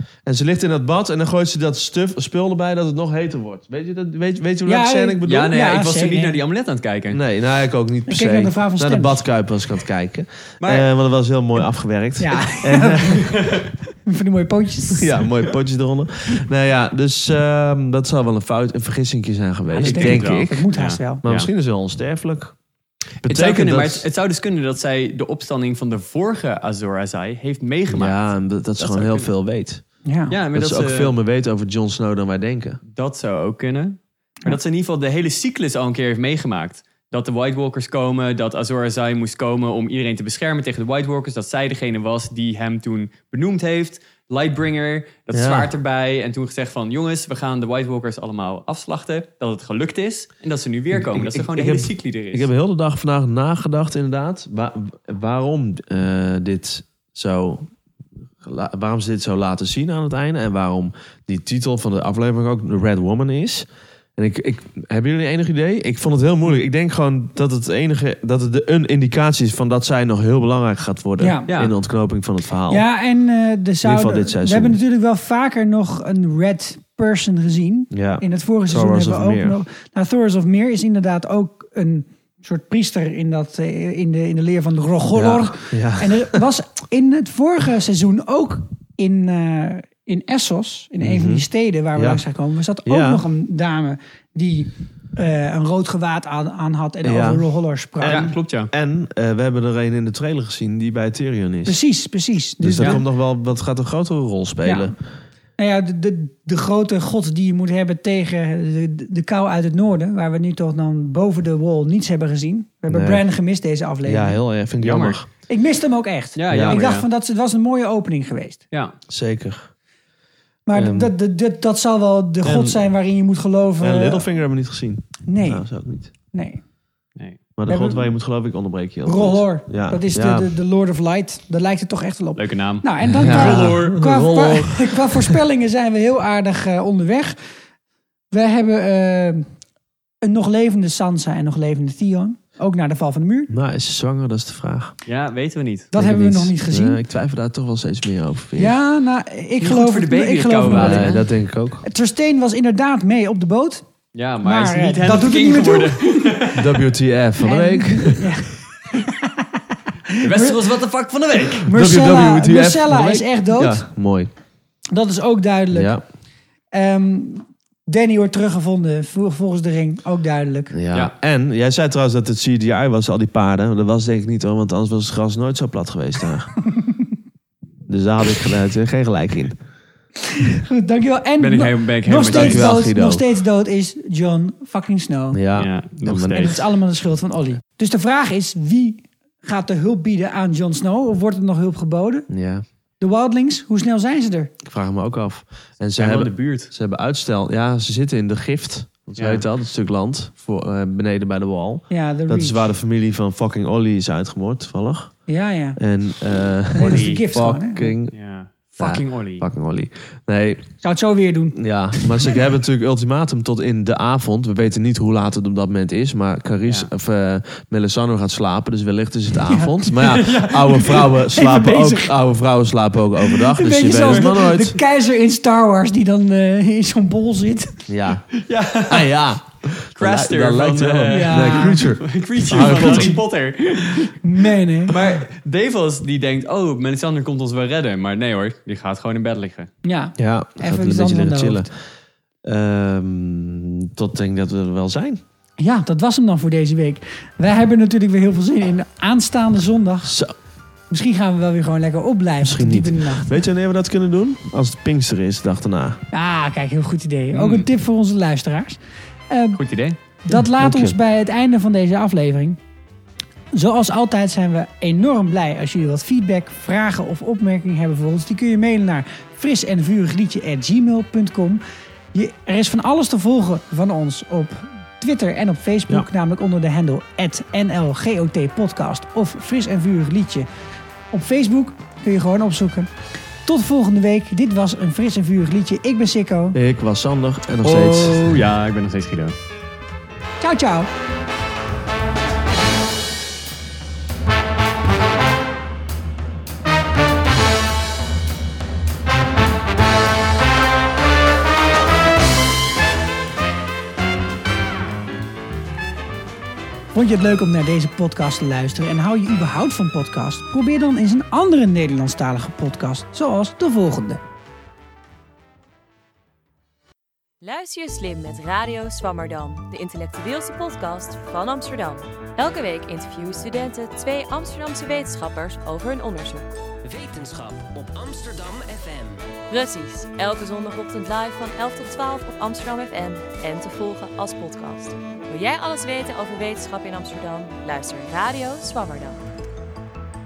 En ze ligt in dat bad en dan gooit ze dat stuf, spul erbij dat het nog heter wordt. Weet je, dat, weet, weet je hoe Ja, dat scène ik- ik bedoel? Ja, nee, Ja, ik was toen zeker. niet naar die amulet aan het kijken. Nee, nou ik ook niet per Ik se. keek naar de vrouw van naar de Stem. badkuip was ik aan het kijken. Maar- Eh, want dat was heel mooi afgewerkt. Ja. Van die mooie pootjes. Ja, mooi potje eronder. nou ja, dus ehm, dat zou wel een fout, een vergissingje zijn dat geweest, denk denk ik wel. ik. Dat moet haast Ja. wel. Maar Ja. misschien is ze wel onsterfelijk. Het zou Betekent kunnen, maar dat... het, het zou dus kunnen dat zij de opstanding van de vorige Azor Ahai heeft meegemaakt. ja, en dat, dat ze zou gewoon heel kunnen. veel weet. Ja. Ja, maar Dat, dat, eh, ze ook ze- veel meer weet over Jon Snow dan wij denken. Dat zou ook kunnen. Maar dat ze in ieder geval de hele cyclus al een keer heeft meegemaakt. Dat de White Walkers komen, dat Azor Ahai moest komen om iedereen te beschermen tegen de White Walkers. Dat zij degene was die hem toen benoemd heeft. Lightbringer, dat Ja. zwaard erbij. En toen gezegd van, jongens, we gaan de White Walkers allemaal afslachten. Dat het gelukt is en dat ze nu weer komen. Dat ze Ik- gewoon de ik hele heb- cycli er is. Ik heb heel de dag vandaag nagedacht, inderdaad, wa- waarom, eh, dit zo, la- waarom ze dit zo laten zien aan het einde. En waarom die titel van de aflevering ook The Red Woman is. En ik, ik, hebben jullie enig idee? Ik vond het heel moeilijk. Ik denk gewoon dat het enige, dat het de, een indicatie is van dat zij nog heel belangrijk gaat worden Ja. Ja. in de ontknoping van het verhaal. Ja, en eh, de geval zouden, dit we seizoen. hebben natuurlijk wel vaker nog een red person gezien. Ja. In het vorige Thoros seizoen of hebben we ook Meer. nog... Nou, Thoros of Meer is inderdaad ook een soort priester in, dat, eh, in, de, in de leer van de Grogolor. Ja, ja. En er was in het vorige seizoen ook in, eh, in Essos, in een van die steden waar we Mhm. Ja. langs zijn gekomen, was dat ook Ja. nog een dame die eh, een rood gewaad aan, aan had en Ja. over Grogolor sprak. Ja, klopt ja. En eh, we hebben er een in de trailer gezien die bij Tyrion is. Precies, precies. Dus, Dus dat dat- komt nog wel, dat gaat een grotere rol spelen. Nou ja, de, de, de grote god die je moet hebben tegen de, de, de kou uit het noorden, waar we nu toch dan boven de wall niets hebben gezien. We hebben Nee. Bran gemist deze Ja, aflevering. heel erg. Vind ik Jammer. jammer. Ik miste hem ook echt. Ja, Ja. jammer, ik dacht ja. van dat het was een mooie opening geweest. Ja. Zeker. Maar Ehm. dat, dat, dat, dat zal wel de god En- zijn waarin je moet geloven. En Littlefinger hebben we niet gezien. Eh, Nee, Nou, zou ik niet. nee. Nee. Maar de Hebben- god waar je moet geloven, ik onderbreek je. heel goed. Rollor. Ja, Dat is ja. de, de, de Lord of Light. Daar lijkt het toch echt wel op. Leuke naam. Nou, en dan qua, Rollor. qua, Rollor. qua- qua voorspellingen zijn we heel aardig eh, onderweg. We hebben eh, een nog levende Sansa en nog levende Theon. Ook naar de val van de muur. Nou, is ze zwanger? Dat is de vraag. Ik Ja, weten we niet. Dat denk hebben het we nog niet gezien. Nee, ik twijfel daar toch wel steeds meer over. vind ik. ja, nou, ik goed geloof voor de het- ik baby, het geloof het koude wel water, in. Nee, dat denk ik ook. Tersteen was inderdaad mee op de boot. Ja, maar, Maar, hij is niet eh, Henry dat doet het King niet meer toe. geworden. WTF van de En- week. De Westeros what the fuck van de week. Marcella, WWTF Marcella van de is week. echt dood. Ja, mooi. Dat is ook duidelijk. Ja, Ehm, Danny wordt teruggevonden vol- volgens de ring. Ook duidelijk. ja. Ja. En jij zei trouwens dat het CGI was, al die paarden. Dat was denk ik niet hoor, want anders was het gras nooit zo plat geweest daar. dus daar had ik gelijk- geen gelijk in. Goed, dankjewel. En Ben ik no- heel- ben ik helemaal nog, met je steeds eens. Dankjewel, dood, Guido. nog steeds dood is John fucking Snow. Ja, Ja, nog maar- En dat is allemaal de schuld van Ollie. Dus de vraag is, wie gaat de hulp bieden aan Jon Snow? Of wordt er nog hulp geboden? ja, De Wildlings, hoe snel zijn ze er? ik vraag me ook af. En ze Zijn wel in hebben, de buurt. Ze hebben uitstel. Ja, ze zitten in de gift. Want ze Ja. weten al, dat stuk land voor, eh, beneden bij de wal. Ja, de Dat is Reach. waar de familie van fucking Olly is uitgemoord, toevallig. Ja, ja. En eh, Nee, dat is de gift gewoon, hè? fucking Ja. Fucking Olly. Fucking Olly. Nee, Zou het zo weer doen. ja. Maar ze hebben natuurlijk ultimatum tot in de avond. We weten niet hoe laat het op dat moment is. Maar Caris, Ja. of, eh, Melisandre gaat slapen. Dus wellicht is het avond. Maar ja, oude vrouwen slapen ook, bezig. oude vrouwen slapen ook overdag. Een Dus beetje je weet zoals het de, maar de nooit. keizer in Star Wars die dan eh, in zo'n bol zit. Ja. Ja. Ah, ja. Craster Dat lijkt van, wel. eh, Ja. Nee, Creature. Creature Harry van Potter. Harry Potter. Nee, nee. Maar Davos die denkt, oh, Melisandre komt ons wel redden. Maar nee hoor, die gaat gewoon in bed liggen. Ja. Ja, Even even een iets beetje anders liggen aan de chillen. Ehm, tot denk ik dat we er wel zijn. ja, dat was hem dan voor deze week. Wij hebben natuurlijk weer heel veel zin in. Aanstaande zondag. Zo. Misschien gaan we wel weer gewoon lekker opblijven. Misschien tot diep niet. in de nacht. Weet je wanneer we dat kunnen doen? Als het Pinkster is, de dag daarna. Ah, kijk, heel goed idee. Mm. Ook een tip voor onze luisteraars. Eh, Goed idee. Dat laat dank je. ons bij het einde van deze aflevering. Zoals altijd zijn we enorm blij als jullie wat feedback, vragen of opmerkingen hebben voor ons. Die kun je mailen naar fris en Er is van alles te volgen van ons op Twitter en op Facebook, namelijk onder de handle @nlgotpodcast of fris en vurig liedje. Op Facebook kun je gewoon opzoeken. Tot volgende week. Dit was een fris en vurig liedje. Ik ben Sikko. Ik was Sander en nog steeds. Oh ja, ik ben nog steeds Guido. Ciao, ciao. Vond je het leuk om naar deze podcast te luisteren en hou je überhaupt van podcast? Probeer dan eens een andere Nederlandstalige podcast, zoals de volgende. Luister slim met Radio Swammerdam, de intellectueelste podcast van Amsterdam. Elke week interviewen studenten twee Amsterdamse wetenschappers over hun onderzoek. Wetenschap op Amsterdam FM. Precies, elke zondagochtend live van 11 tot 12 op Amsterdam FM en te volgen als podcast. Wil jij alles weten over wetenschap in Amsterdam? Luister Radio Swammerdam.